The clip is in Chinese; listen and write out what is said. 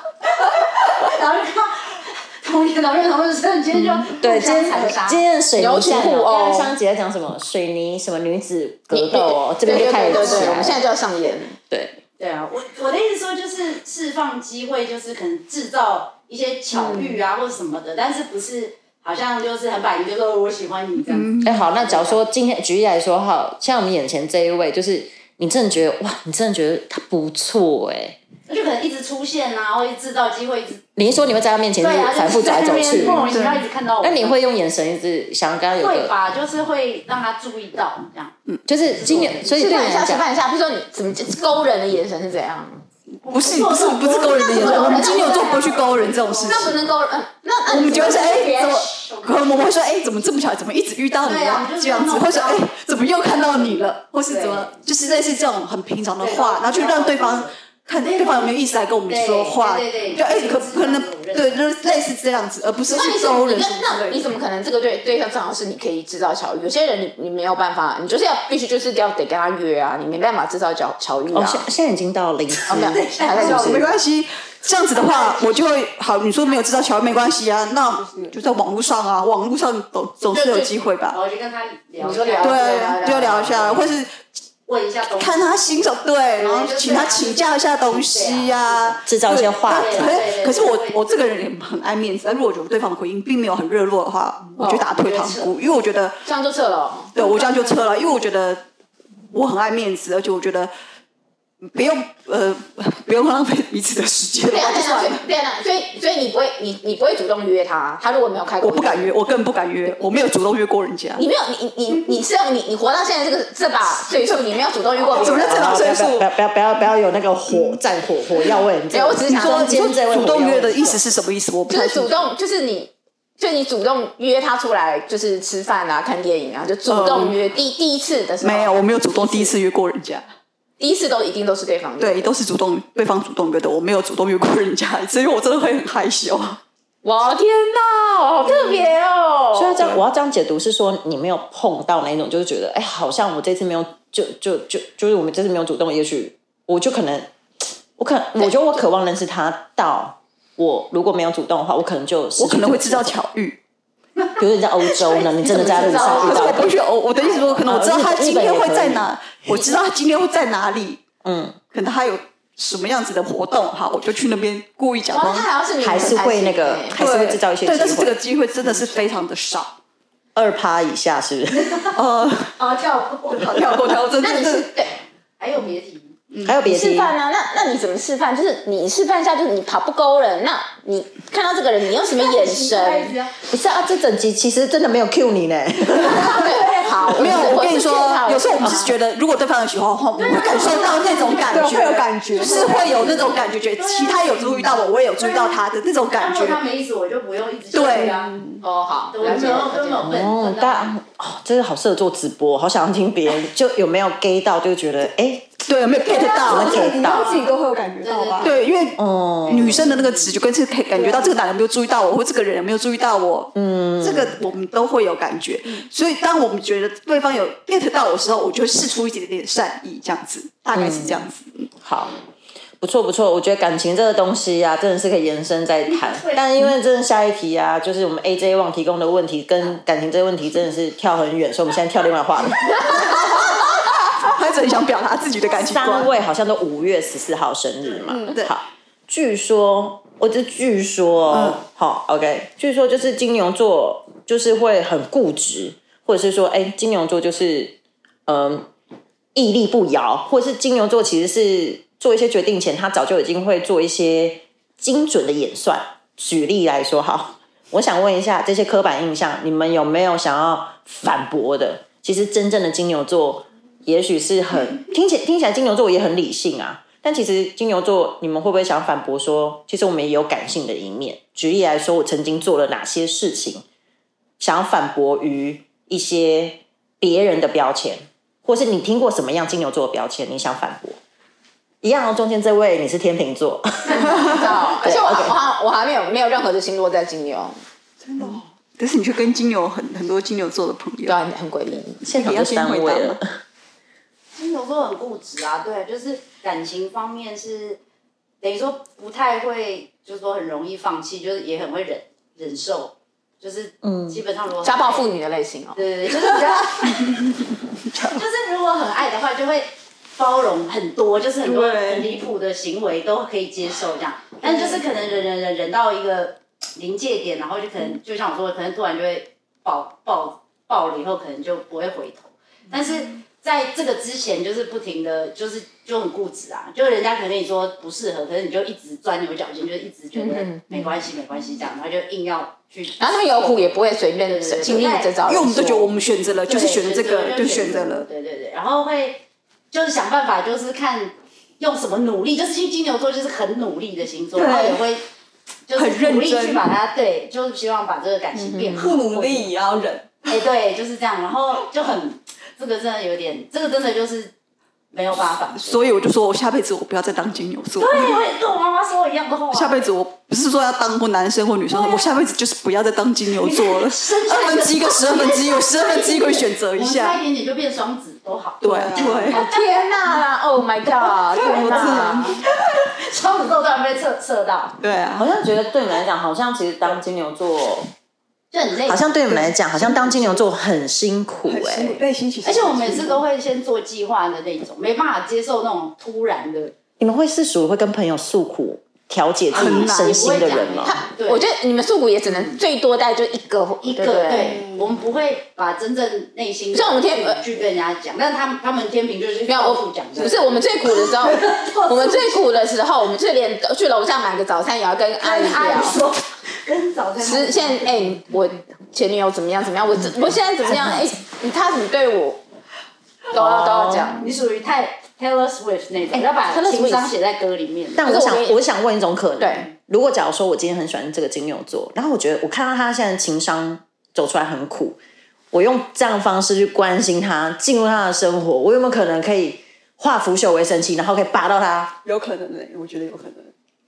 然后就看到同年老院同事，真的今天嗯就对，互今相天残杀今天的水泥有战请互哦，殴刚刚香姐在讲什么水泥什么女子格斗哦，这边对就对开对始对起对，我们现来了，在就要上演。对，对啊，我我的意思说就是释放机会，就是可能制造一些巧遇嗯啊、或什么的，但是不是好像就是很摆明就说我喜欢你这嗯样。哎，好，那假如说今天举例来说，好像我们眼前这一位，就是你真的觉得哇，你真的觉得他不错哎，那就可能一直出现啊，或者制造机会，一直你一说你会在他面前对就是啊，反复就走是来在那走边去，莫名其妙一直看到我。那你会用眼神一直想要跟他有会个，吧？就是会让他注意到这样。就是今年，所以示对范一你下，来示讲，范一下，比如说你怎么勾人的眼神是怎样？哦不是不是不是勾人的眼神，我们金牛座不会去勾人这种事那不情。能勾人，嗯那那我们你觉得是怎么区别哎，怎么？可能我们会说，哎，怎么这么巧？怎么一直遇到你对啊我？啊们就是这样子，弄或者说，到哎，怎么又看到你了？或是对怎么，就是类似这种很平常的对话，然后去让对方看对方有没有意思来跟我们说话。对对对就哎，对可对可能对对，就是类似这样子，而不是那你去怎么勾你人跟什么之那类的你怎么可能这个对对象正好是你可以制造巧遇？有些人你你没有办法，你就是要必须就是要得跟他约啊，你没办法制造巧巧遇哦，啊。现现在已经到零时哦，没有，还在没就是关系，这样子的话，我就会好。你说没有知道桥没关系啊，那就在网络上啊，网络上总总是有机会然吧？后就跟他聊，你说聊对对，就聊一下，或是啊问一下东西，看他新手对，然后请他请教一下东西啊呀。制造一些话对题可。对是可是我我这个人也很爱面子，但如果我觉得对方的回应并没有很热络的话，我就打退堂鼓，因为我觉得这样就撤了哦。对我这样就撤了，因为我觉得我很爱面子，而且我觉得不用呃不用浪费彼此的时间，对啊，就对算啊了。，对啊，所以所以你不会，你你不会主动约他，啊他如果没有开口，我不敢约，我更不敢约，我没有主动约过人家。你没有，你你你你是用你你活到现在这个这把岁数，你没有主动遇过别人。怎么叫这把岁数哦不要不要不要不要有那个火战火火药味。你知道没有我只是你想说说你说今天这位主动火药约味的意思是什么意思？我不就太是清主楚。动，就是你，就你主动约他出来，就是吃饭啊、看电影啊，就主动约。第第一次的时候，嗯没有，我没有主动第一次约过人家，第一次都一定都是对方约对，都是主动对方主动约的，我没有主动约过人家，所以我真的会很害羞。我天哪，好特别哦！所以这样，我要这样解读是说，你没有碰到那种，就是觉得，哎、好像我这次没有，就就就就是我们这次没有主动，也许我就可能，我可我觉得我渴望认识他，到我如果没有主动的话，我可能就我可能会制造巧。巧遇，比如你在欧洲呢，你真的在路上遇可是到我一个不去欧。我的意思说，可能我知道他啊日本今天日本也会可以在哪，我知道他今天会在哪里，嗯，可能他有什么样子的活动，哈，我就去那边故意假哇，装哦他。还要是你还是会那欸个，还是会制造一些对，但机是这会个，机会真的是非常的少。 二趴以下是不是？呃， 哦跳过，好跳过跳过，真那的你是是对还有别提。嗯还有别示的范啊？那那你怎么示范？就是你示范一下，就是你跑不勾人，那你看到这个人，你用什么眼神？不是啊，这整集其实真的没有 Q 你呢。对，好，我没有，我跟你说是见到，有时候我们是觉得，如果对方有喜欢的话，我们会感受到那种感觉，对会有感觉是会有那种感觉，觉得其他有注意到我，我也有注意到他的那种感如觉果。啊他没意思，我就不用一直对啊。哦，好，我了解了没解有根本 问哦，但哦，真的好适合做直播，好想要听别人就有没有 gay 到，就觉得哎，对，有没有啊 get 到有没有 get 到？自己都会有感觉到吧？对，因为哦，女生的那个直觉跟是可以感觉到这个男人有没有注意到我，或这个人有没有注意到我，嗯，这个我们都会有感觉。嗯所以当我们觉得对方有 get 到我的时候，我就会试出一点点善意，这样子，大概是这样子。嗯好，不错不错，我觉得感情这个东西啊，真的是可以延伸再 谈。但因为真的下一题啊，就是我们 AJ 望提供的问题跟感情这个问题真的是跳很远，所以我们现在跳另外话题。他一直很想表达自己的感情观三。位好像都五月十四号生日嘛，对好，据说，我这据说，嗯好，OK，据说就是金牛座就是会很固执，或者是说，哎、金牛座就是嗯屹立不摇，或者是金牛座其实是做一些决定前，他早就已经会做一些精准的演算。举例来说，好， 我想问一下，这些刻板印象，你们有没有想要反驳的？其实真正的金牛座，也许是 很听起听起来金牛座也很理性啊，但其实金牛座，你们会不会想反驳说，其实我们也有感性的一面？举例来说，我曾经做了哪些事情，想要反驳于一些别人的标签，或是你听过什么样金牛座的标签，你想反驳？一样哦，中间这位你是天秤座，知道。而且我 OK 我还我还没有没有任何的星座在金牛，但是你却跟金牛很很多金牛座的朋友，对啊，很诡异。 现场你就要先三回 位答了吗。金牛座很固执啊，对，就是感情方面是等于说不太会，就是说很容易放弃，就是也很会忍忍受，就是嗯基本上如果家暴妇女的类型哦，对对对，就是 比较，就是如果很爱的话，就会包容很多，就是很多对很离谱的行为都可以接受这样。但就是可能忍忍忍忍到一个临界点，然后就可能就像我说的，可能突然就会爆爆爆了以后，可能就不会回头。但是在这个之前，就是不停的，就是就很固执啊，就人家可能跟你说不适合，可是你就一直钻牛角尖，就一直觉得嗯没关系没关系这样，然后就硬要去。然后他们有苦也不会随便轻易这招，因为我们都觉得我们选择了，就是选择这个，对就选择了。对对对，然后会就是想办法，就是看用什么努力，就是因为金牛座就是很努力的星座，对然后也会就是很认努力去真把它对，就是希望把这个感情变好。不努力也要忍。哎、对，就是这样，然后就很这个真的有点，这个真的就是没有办法反驳。所以我就说，我下辈子我不要再当金牛座。啊对，我也跟我妈妈说一样的话。下辈子我不是说要当过男生或女啊生，我下辈子就是不要再当金牛座了。生下来二分之一跟十二分之一，我十二分之一可以选择一我们差 下。一点点就变双子，多好。对啊对，啊天哪啦，Oh my god，天哪！双子座突然被测测到，对啊好，像觉得对你们来讲，好像其实当金牛座，就很累。好像对你们来讲，好像当金牛座很辛苦哎、心里内心其实，而且我每次都会先做计划的那种，没办法接受那种突然的。你们会是属于会跟朋友诉苦、调节自己很难身心的人啊吗？对，我觉得你们素骨也只能最多带就一个或一个对不对对。我们不会把真正内心像我们天去跟人家讲，但他们他们天平就是没有，到我处讲的，不是我们最苦的时候，我们最苦的时候，我们是连去楼下买个早餐也要跟阿姨聊阿姨。说跟早餐是现在哎、我前女友怎么样怎么样，我我现在怎么样？哎、你她怎么对我，都要都要讲。你属于太 Taylor Swift 那种，哎要把 Taylor 情商 Swift 写在歌里面。但可我是我想跟，你我想问一种可能，对，如果假如说我今天很喜欢这个金牛座，然后我觉得我看到他现在情商走出来很苦，我用这样的方式去关心他，进入他的生活，我有没有可能可以化腐朽为神奇，然后可以拔到他？有可能的，我觉得有可能。